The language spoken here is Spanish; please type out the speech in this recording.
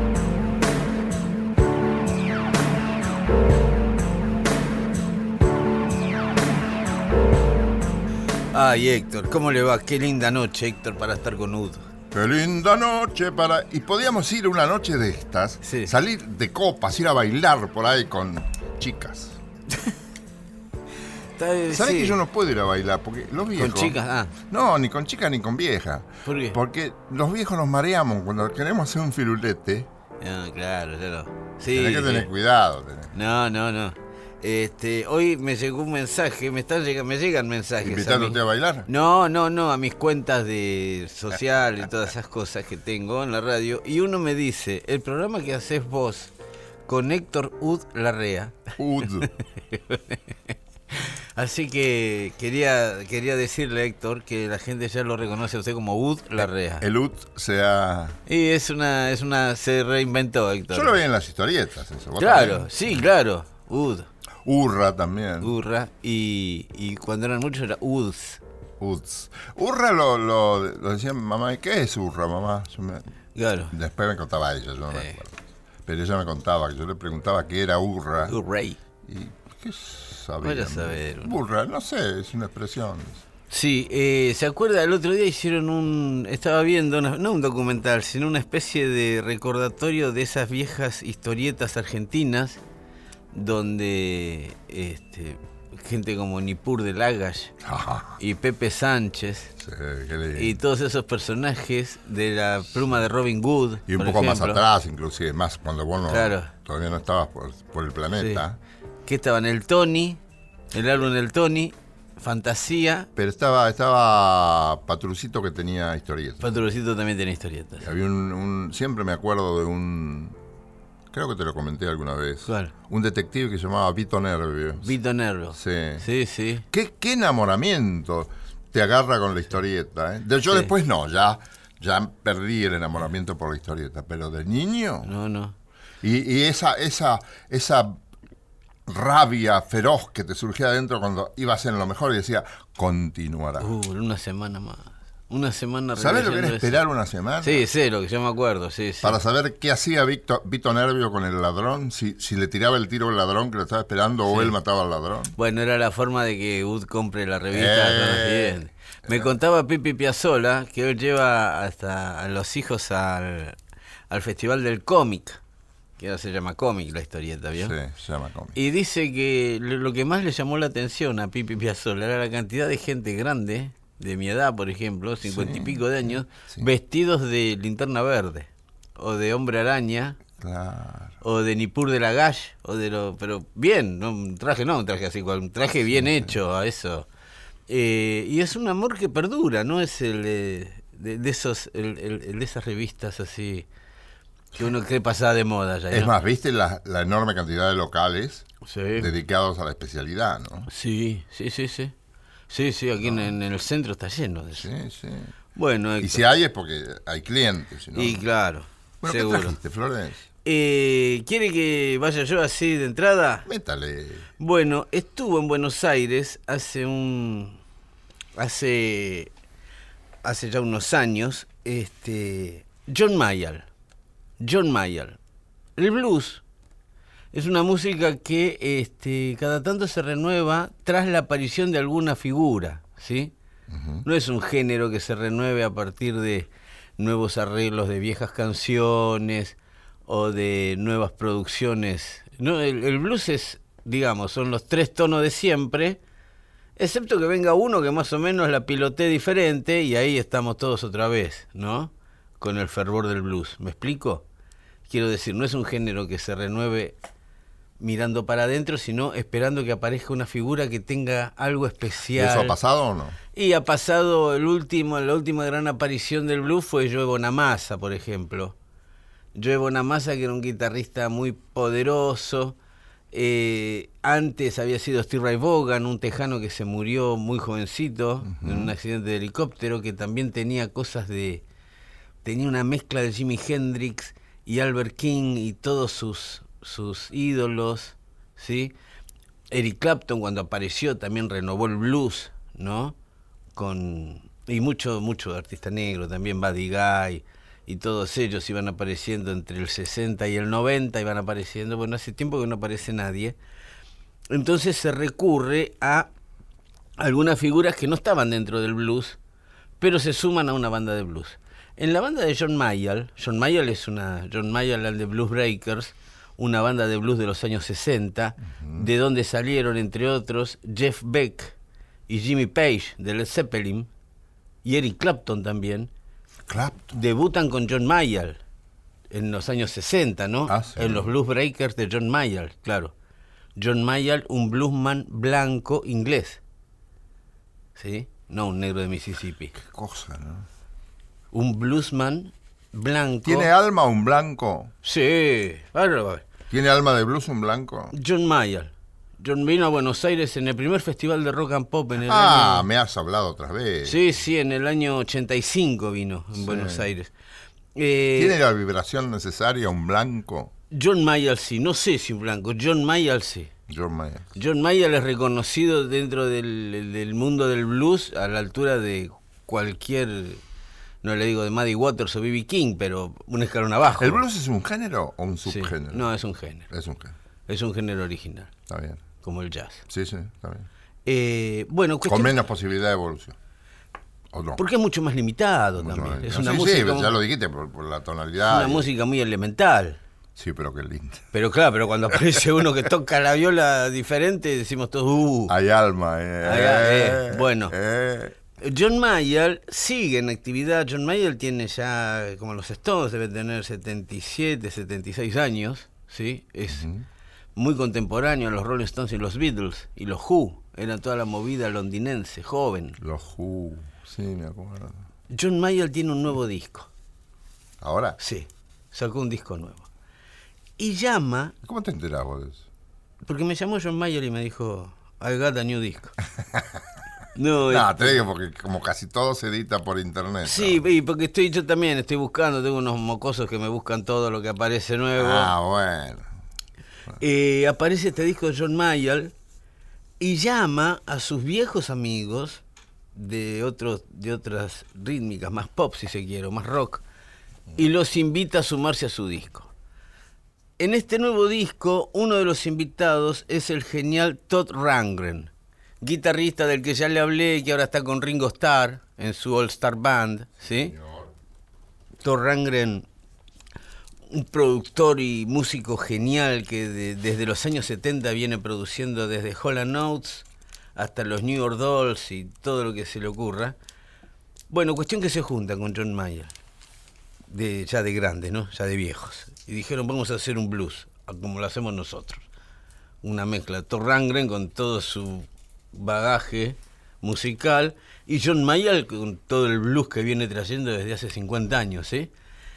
Ay, Héctor, ¿cómo le va? Qué linda noche, Héctor, para estar con Ud. Qué linda noche para... Y podíamos ir una noche de estas, Sí. salir de copas, ir a bailar por ahí con chicas. ¿Sabés que yo no puedo ir a bailar? Porque los viejos... chicas? Ah. No, ni con chicas ni con viejas. ¿Por qué? Porque los viejos nos mareamos cuando queremos hacer un firulete. Ah, claro, claro. Sí, tenés que tener sí. cuidado. tenés. No, no, no. Este, hoy me llegó un mensaje, me están llega- me llegan mensajes. a mí. ¿Invitándote a bailar? No, no, no, a mis cuentas de social y todas esas cosas que tengo en la radio. Y uno me dice, el programa que haces vos con Héctor Ud Larrea. Ud. Así que quería, quería decirle, Héctor, que la gente ya lo reconoce a usted como Ud Larrea. El Ud se ha... Y es una, es una, se reinventó, Héctor. Yo lo veía en ¿eh? las historietas eso. ¿Vos Claro, también? sí, claro. Ud, Urra también. Urra. Y, y cuando eran muchos era Uds. Uds. Urra lo, lo, lo decía mi mamá, ¿qué es Urra, mamá? Yo me- Claro. después me contaba ella, yo no me Eh. acuerdo. Pero ella me contaba, que yo le preguntaba qué era Urra. Urrey. Y, ¿Qué sabía? Vaya a saber uno. Urra, no sé, es una expresión. Sí, eh, ¿se acuerda? El otro día hicieron un. Estaba viendo, una- no un documental, sino una especie de recordatorio de esas viejas historietas argentinas donde este, gente como Nipur de Lagash Ah, y Pepe Sánchez sí, qué lindo. y Y, todos esos personajes de la pluma de Robin Hood. un por poco más ejemplo. atrás, inclusive, más cuando vos no- Claro. todavía no estabas por, por el planeta. Sí. Que estaban el Tony, el álbum del Tony, Fantasía, Pero estaba, estaba Patrucito que tenía historietas. Patrulcito también tiene historietas. Había un, un- Siempre me acuerdo de un. Creo que te lo comenté alguna vez. ¿Cuál? Un detective que se llamaba Vito Nervio. Vito Nervo. Sí. Sí, sí. ¿Qué, qué enamoramiento te agarra con la historieta. ¿eh? De- yo Sí. después no, ya, ya perdí el enamoramiento por la historieta. Pero de niño. No, no. Y, y esa, esa, esa rabia feroz que te surgía adentro cuando ibas en lo mejor y decía, continuará. Uh, una semana más. Una semana ¿Sabes lo que era releyendo eso. esperar una semana? Sí, sé lo que yo me acuerdo, sí, sí. Para saber qué hacía Vito, Vito Nervio con el ladrón, si, si le tiraba el tiro al ladrón que lo estaba esperando o él mataba al ladrón. Bueno, era la forma de que Wood compre la revista. Eh. ¿no? Bien. Me contaba Pipi Piazzola que hoy lleva hasta a los hijos al, al Festival del Cómic, que ahora se llama cómic la historieta, ¿vio? Sí, se llama cómic. Y dice que lo lo que más le llamó la atención a Pipi Piazzolla era la cantidad de gente grande, de mi edad, por ejemplo, cincuenta y Sí, pico de años, sí. vestidos de linterna verde, o de hombre araña, Claro. o de Nipur de la Gash, o de lo. Pero bien, no un traje, no un traje así, cual- un traje bien hecho a eso. Eh, y es un amor que perdura, ¿no? Es el eh, de, de esos, el, el- el de esas revistas así que uno cree pasada de moda ya. Es ¿no? más, ¿viste la, la enorme cantidad de locales Sí. dedicados a la especialidad, no? Sí, sí, sí, sí. Sí, sí, aquí en, en el centro está lleno de eso. Ah. Sí, sí. Bueno, Y Héctor, si hay es porque hay clientes, si no- y claro, Bueno, ¿qué seguro. trajiste, Flores? Eh, ¿Quiere que vaya yo así de entrada? Métale. Bueno, estuvo en Buenos Aires hace un. hace. hace ya unos años. Este. John Mayall. John Mayall. El blues es una música que este, cada tanto se renueva tras la aparición de alguna figura, ¿sí? No es un género que se renueve a partir de nuevos arreglos de viejas canciones o de nuevas producciones. No, el, el blues es, digamos, son los tres tonos de siempre, excepto que venga uno que más o menos la pilotee diferente y ahí estamos todos otra vez, ¿no? Con el fervor del blues. ¿Me explico? Quiero decir, no es un género que se renueve mirando para adentro, sino esperando que aparezca una figura que tenga algo ¿Y especial. ¿Eso ha pasado o no? Y ha pasado el último, la última gran aparición del blues fue Joe Bonamassa, por ejemplo. Joe Bonamassa, que era un guitarrista muy poderoso. eh, antes había sido Steve Ray Vaughan, un tejano que se murió muy jovencito en un accidente de helicóptero, que también tenía cosas de. tenía una mezcla de Jimi Hendrix y Albert King y todos sus, sus ídolos, ¿sí? Eric Clapton cuando apareció también renovó el blues, ¿no? Con y mucho mucho artista negro también Buddy Guy y todos ellos iban apareciendo entre el 60 y el 90 iban apareciendo, bueno, hace tiempo que no aparece nadie. Entonces se recurre a algunas figuras que no estaban dentro del blues, pero se suman a una banda de blues. En la banda de John Mayall, John Mayall es una John Mayall and the Blues Breakers, una banda de blues de los años 60, de donde salieron entre otros Jeff Beck y Jimmy Page de Led Zeppelin y Eric Clapton también, Clapton. debutan con John Mayall en los años 60, ¿no? Ah, sí. En los Blues Breakers de John Mayall, claro. John Mayall, un bluesman blanco inglés. ¿Sí? No un negro de Mississippi. Qué cosa, ¿no? Un bluesman blanco. ¿Tiene alma un blanco? Sí, ahora lo va a ver. ¿Tiene alma de blues un blanco? John Mayall. John vino a Buenos Aires en el primer festival de rock and pop en el año- Ah, me has hablado otra vez. Sí, sí, en el año 85 vino en Buenos Aires. Eh, ¿Tiene la vibración necesaria un blanco? John Mayall sí, no sé si un blanco, John Mayall sí. John Mayer. John Mayall es reconocido dentro del, del mundo del blues a la altura de cualquier, no le digo de Maddie Waters o B.B. King, pero un escalón abajo. ¿El blues es un género o un Sí. subgénero? No, es un género, Es un género. es un género original, Está bien. como el jazz. Sí, sí, está bien. Eh, bueno, Con cuestión- menos posibilidad de evolución. ¿O no? porque es mucho más limitado Mucho también. más. Es una, sí, sí, música, ya lo dijiste por, por la tonalidad. una y- música muy elemental. Sí, pero qué lindo. Pero claro, pero cuando aparece uno que toca la viola diferente, decimos todos, uh. Hay alma. eh, Hay al- eh, bueno. eh. John Mayall sigue en actividad. John Mayall tiene ya, eh, como los Stones, debe tener 77, 76 años, ¿sí? Es Mm, muy contemporáneo a los Rolling Stones y los Beatles y los Who. Era toda la movida londinense, joven. Los Who. Sí, me acuerdo. John Mayall tiene un nuevo disco. Ahora, Sí, sacó un disco nuevo. Y llama, ¿cómo te enterás vos de eso? porque me llamó John Mayall y me dijo, I got a new disco. No, es- No, te digo porque como casi todo se edita por internet. Sí, y porque estoy yo también, estoy buscando, tengo unos mocosos que me buscan todo lo que aparece nuevo. Ah, bueno. Eh, aparece este disco de John Mayall y llama a sus viejos amigos de, otros, de otras rítmicas, más pop si se quiere, o más rock, y los invita a sumarse a su disco. En este nuevo disco, uno de los invitados es el genial Todd Rangren, guitarrista del que ya le hablé, que ahora está con Ringo Starr en su All Star Band, ¿sí? Thor Rangren, un productor y músico genial que de- desde los años 70 viene produciendo desde Holland Notes hasta los New York Dolls y todo lo que se le ocurra. Bueno, cuestión que se junta con John Mayer, de, ya de grandes, ¿no? Ya de viejos. Y dijeron, vamos a hacer un blues, a como lo hacemos nosotros. Una mezcla. Thor Rangren con todo su bagaje musical y John Mayer con todo el blues que viene trayendo desde hace 50 años, ¿eh?